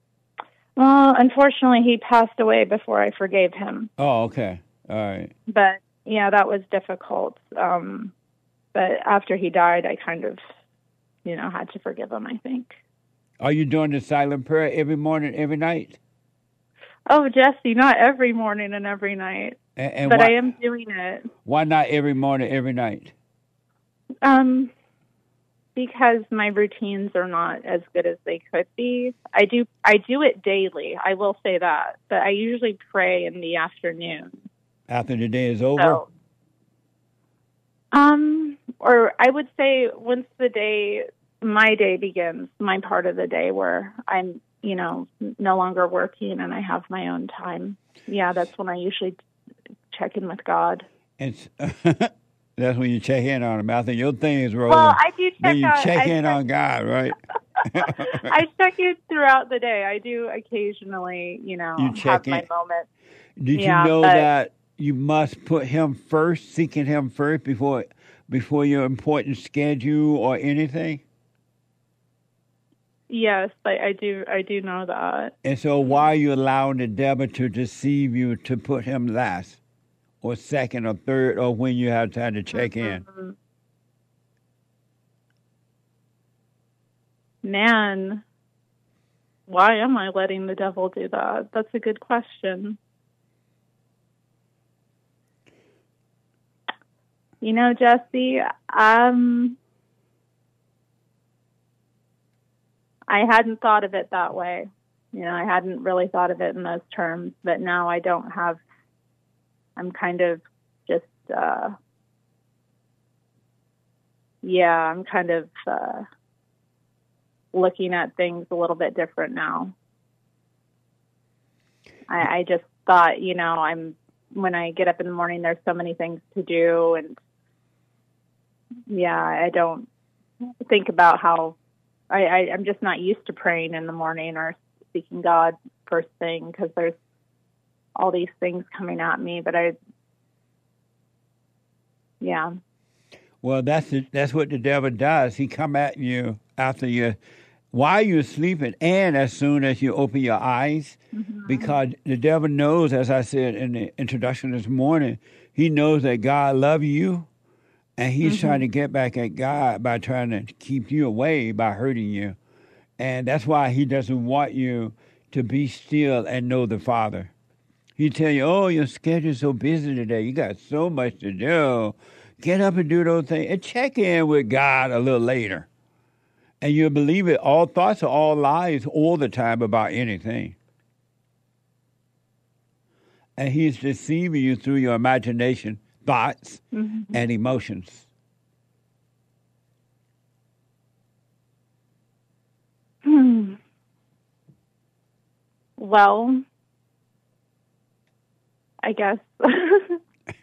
Well, unfortunately, he passed away before I forgave him. Oh, okay. All right. But yeah, that was difficult. Um, but after he died, I kind of, you know, had to forgive him. I think. Are you doing the silent prayer every morning, every night? Oh, Jesse, not every morning and every night, And, and but why, I am doing it. why not every morning, every night? Um, because my routines are not as good as they could be. I do I do it daily. I will say that, but I usually pray in the afternoon. After the day is over? So, um, or I would say once the day, my day begins, my part of the day where I'm, you know, no longer working and I have my own time. Yeah, that's when I usually check in with God. It's that's when you check in on him. I think your thing is rolling, Well, I do check then you check I in check- on God, right? I check in throughout the day. I do occasionally, you know, You check have my in. moment. Did Yeah, you know but- that you must put him first, seeking him first before before your important schedule or anything? Yes, I, I do. I do know that. And so why are you allowing the devil to deceive you to put him last or second or third or when you have time to check in? Mhm. Man, why am I letting the devil do that? That's a good question. You know, Jesse, um, I hadn't thought of it that way. You know, I hadn't really thought of it in those terms, but now I don't have, I'm kind of just, uh, yeah, I'm kind of uh, looking at things a little bit different now. I, I just thought, you know, I'm when I get up in the morning, there's so many things to do, and yeah, I don't think about how I, I I'm just not used to praying in the morning or seeking God first thing because there's all these things coming at me, but I, yeah. Well, that's the, that's what the devil does. He come at you after you, while you're sleeping, and as soon as you open your eyes, mm-hmm. because the devil knows, as I said in the introduction this morning, he knows that God loves you, and he's mm-hmm. trying to get back at God by trying to keep you away by hurting you, and that's why he doesn't want you to be still and know the Father. He tell you, "Oh, your schedule's so busy today. You got so much to do." Get up and do those things and check in with God a little later. And you'll believe it, all thoughts are all lies all the time about anything. And He's deceiving you through your imagination, thoughts, and emotions. Hmm. Well, I guess.